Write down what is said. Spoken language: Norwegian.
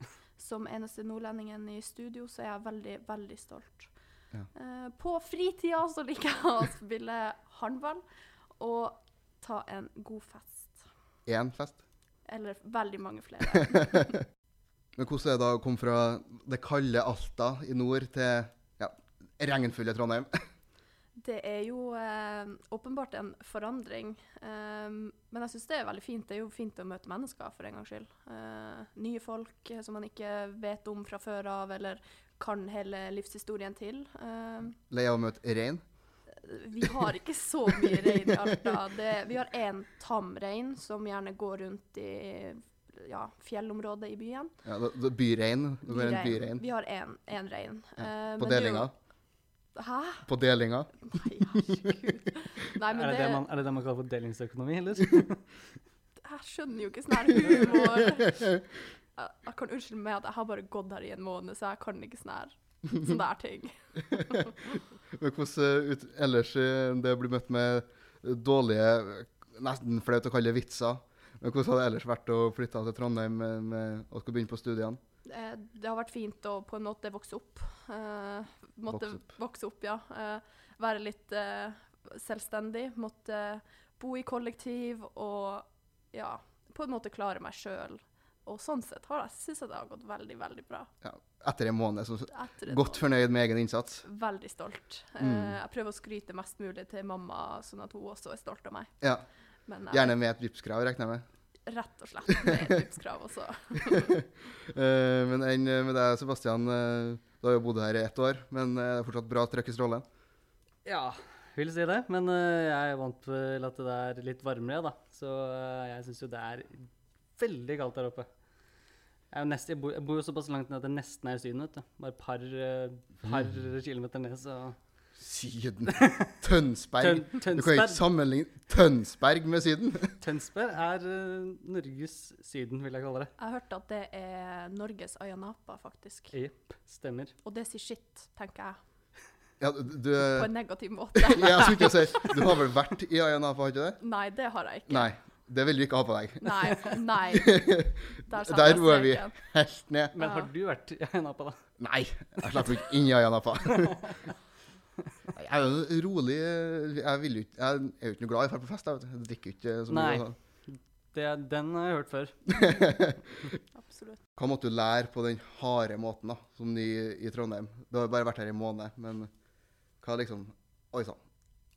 Som eneste nordlendingen i studio, så er jeg veldig, veldig stolt. Ja. Eh, på fritida så liker jeg å spille håndball og ta en god fest. Én fest. Eller veldig mange flere. Men hvordan er det da å komme fra det kalde Alta i nord til ja, regnfulle Trondheim? Det er jo eh, åpenbart en forandring, eh, men jeg syns det er veldig fint. Det er jo fint å møte mennesker, for en gangs skyld. Eh, nye folk eh, som man ikke vet om fra før av, eller kan hele livshistorien til. Eh, Lei av å møte rein? vi har ikke så mye rein i Alta. Det, vi har én tam rein som gjerne går rundt i ja, fjellområdet i byen. Ja, da- da byrein. Det går en byrein. Vi har én rein. Eh, På men det er jo- delinga. Hæ? På delinga. Nei, herregud. Nei, men Er det det, man, er det det man kaller for delingsøkonomi, eller? Jeg skjønner jo ikke sånn her humor. Jeg, jeg kan unnskylde meg at jeg har bare gått her i en måned, så jeg kan ikke sånn her sånne der ting. Men hvordan eh, ut, ellers eh, det blir møtt med dårlige, eh, nesten flaut å kalle det vitser. Men hvordan hadde det ellers vært å flytte til Trondheim med, med, og skulle begynne på studiene? Eh, Det har vært fint å på en måte vokse opp. Eh, måtte Vokse vokse opp. opp, ja. Eh, være litt eh, selvstendig. Måtte bo i kollektiv og ja, på en måte klare meg sjøl. Og sånn sett har jeg syns jeg det har gått veldig, veldig bra. Etter en måned. Så Etter en godt måned. fornøyd med egen innsats. Veldig stolt. Eh, Mm. Jeg prøver å skryte mest mulig til mamma, sånn at hun også er stolt av meg. Ja, Men jeg Gjerne med et Vipps-krav, regner jeg med. vet rett og slett med et altså. livskrav også. Eh, men enn eh, med deg, Sebastian. eh, du har jo bodd her i ett år, men eh, det er fortsatt bra trøkk i strålen. Ja, vil si det. Men eh, jeg er vant til at det er litt varmere, da. Så eh, jeg syns jo det er veldig kaldt der oppe. Jeg, er jo nest, jeg, bor, jeg bor jo såpass langt ned at jeg nesten er i Syden. vet du. Bare et par, eh, par Mm. kilometer ned, så Syden. Tønsberg. Tøn, Du kan ikke Tønsberg, sammenligne Tønsberg med Syden. Tønsberg er eh, Norges Syden, vil jeg kalle det. Jeg hørte at det er Norges Ayanapa, faktisk. Jepp, stemmer. Og det sier shit, tenker jeg. Ja, du, du På en negativ måte. Ja, jeg skulle ikke si Du har vel vært i Ayanapa, har du ikke det? Nei, det har jeg ikke. Nei. Det vil du ikke ha på deg. Nei. nei. Der satte Der jeg var vi streken. helt ned. Men Ja. har du vært i en apa, da? Nei, jeg slipper ikke inn i Ayanapa. Jeg er jo en rolig Jeg, vil jo, ikke- jeg er jo ikke noe glad i å dra på fest. Jeg, vet. du. jeg drikker jo ikke så Nei. mye. og sånn. Det, den har jeg hørt før. Absolutt. Hva måtte du lære på den harde måten da, som ny i Trondheim? Du har jo bare vært her i en måned, men hva liksom Oi sann.